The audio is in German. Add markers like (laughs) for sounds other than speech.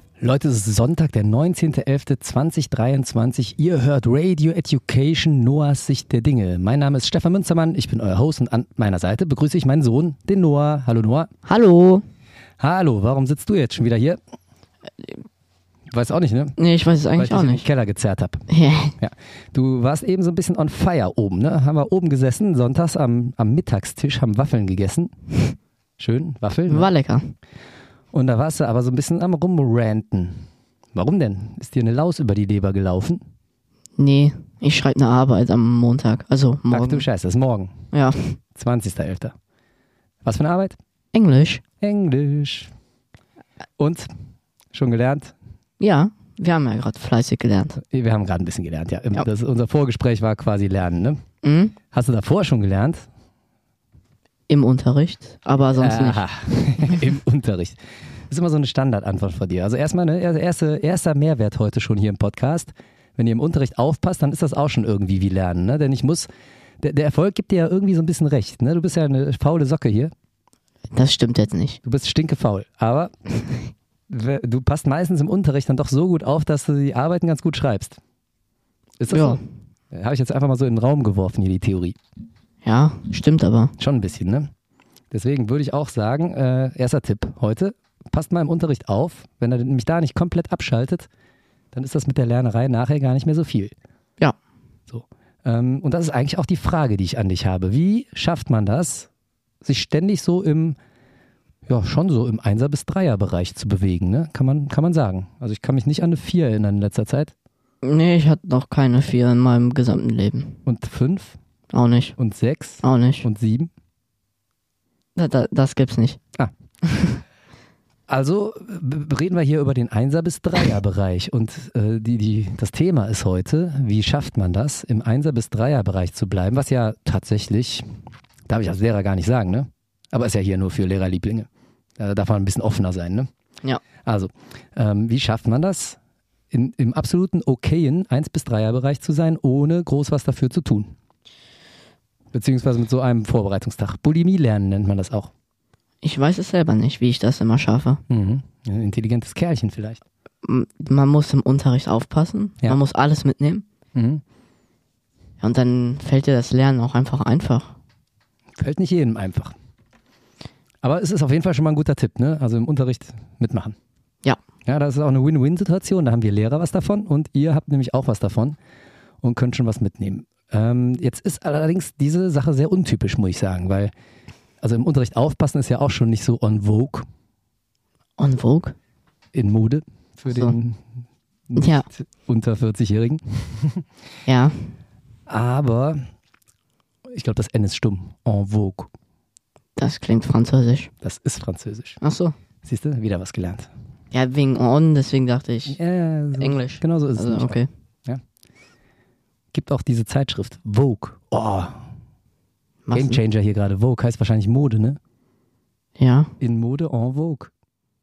Leute, es ist Sonntag, der 19.11.2023. Ihr hört Radio Education Noahs Sicht der Dinge. Mein Name ist Stefan Münzermann, ich bin euer Host und an meiner Seite begrüße ich meinen Sohn, den Noah. Hallo Noah. Hallo. Hallo, warum sitzt du jetzt schon wieder hier? Weiß auch nicht, ne? Nee, ich weiß es Weil eigentlich ich auch dich in den nicht. Keller gezerrt habe. Ja. Ja. Du warst eben so ein bisschen on fire oben, ne? Haben wir oben gesessen, sonntags am, am Mittagstisch, haben Waffeln gegessen. (laughs) Schön, Waffeln. ne? War lecker. Und da warst du aber so ein bisschen am Rumranten. Warum denn? Ist dir eine Laus über die Leber gelaufen? Nee, ich schreibe eine Arbeit am Montag. Also Ach du morgen. Scheiße, ist morgen. Ja. 20.11. Was für eine Arbeit? Englisch. Englisch. Und? Schon gelernt? Ja, wir haben ja gerade fleißig gelernt. Wir haben gerade ein bisschen gelernt, ja. Ja. Das, unser Vorgespräch war quasi Lernen, ne? Mhm. Hast du davor schon gelernt? Im Unterricht, aber sonst nicht. Aha. (laughs) Im Unterricht. Das ist immer so eine Standardantwort von dir. Also erstmal, ne, also erste, erster Mehrwert heute schon hier im Podcast. Wenn ihr im Unterricht aufpasst, dann ist das auch schon irgendwie wie Lernen, ne? Denn ich muss, der, der Erfolg gibt dir ja irgendwie so ein bisschen recht, ne? Du bist ja eine faule Socke hier. Das stimmt jetzt nicht. Du bist stinkefaul. Aber we- du passt meistens im Unterricht dann doch so gut auf, dass du die Arbeiten ganz gut schreibst. Ist das Ja. so? Habe ich jetzt einfach mal so in den Raum geworfen hier, die Theorie. Ja, stimmt aber. Schon ein bisschen, ne? Deswegen würde ich auch sagen, äh, erster Tipp heute, passt mal im Unterricht auf, wenn er nämlich da nicht komplett abschaltet, dann ist das mit der Lernerei nachher gar nicht mehr so viel. Ja. So. Ähm, und das ist eigentlich auch die Frage, die ich an dich habe. Wie schafft man das, sich ständig so im, ja, schon so im Einser- bis Dreier-Bereich zu bewegen, ne? Kann man, kann man sagen. Also ich kann mich nicht an eine Vier erinnern in letzter Zeit. Nee, ich hatte noch keine vier in meinem gesamten Leben. Und fünf Auch nicht. und sechs Auch nicht. und sieben. Da, da, das gibt's nicht. Also b- b- reden wir hier über den Einser- bis Dreier-Bereich. Und äh, die, die, das Thema ist heute, wie schafft man das, im Einser- bis Dreier-Bereich zu bleiben, was ja tatsächlich, darf ich als Lehrer gar nicht sagen, ne? Aber ist ja hier nur für Lehrerlieblinge. Da darf man ein bisschen offener sein, ne? Ja. Also, ähm, wie schafft man das, in, im absoluten okayen 1- bis 3er-Bereich zu sein, ohne groß was dafür zu tun? Beziehungsweise mit so einem Vorbereitungstag. Bulimie lernen nennt man das auch. Ich weiß es selber nicht, wie ich das immer schaffe. Mhm. Ein intelligentes Kerlchen vielleicht. M- Man muss im Unterricht aufpassen. Ja. Man muss alles mitnehmen. Mhm. Ja, und dann fällt dir das Lernen auch einfach einfach. Fällt nicht jedem einfach. Aber es ist auf jeden Fall schon mal ein guter Tipp, ne? Also im Unterricht mitmachen. Ja. Ja, das ist auch eine Win-Win-Situation. Da haben wir Lehrer was davon und ihr habt nämlich auch was davon und könnt schon was mitnehmen. Ähm, jetzt ist allerdings diese Sache sehr untypisch, muss ich sagen, weil also im Unterricht aufpassen ist ja auch schon nicht so on vogue On Vogue? in Mode für So. den nicht Ja. unter 40-Jährigen. Ja. Aber ich glaube, das N ist stumm. En vogue. Das klingt französisch. Das ist Französisch. Ach so. Siehst du, wieder was gelernt. Ja, wegen on, deswegen dachte ich. Ja, so. Englisch. Genau so ist es. Also, nämlich. okay. Gibt auch diese Zeitschrift Vogue. Oh, Mach's- Game Changer hier gerade. Vogue heißt wahrscheinlich Mode, ne? Ja. (laughs) In Mode en Vogue.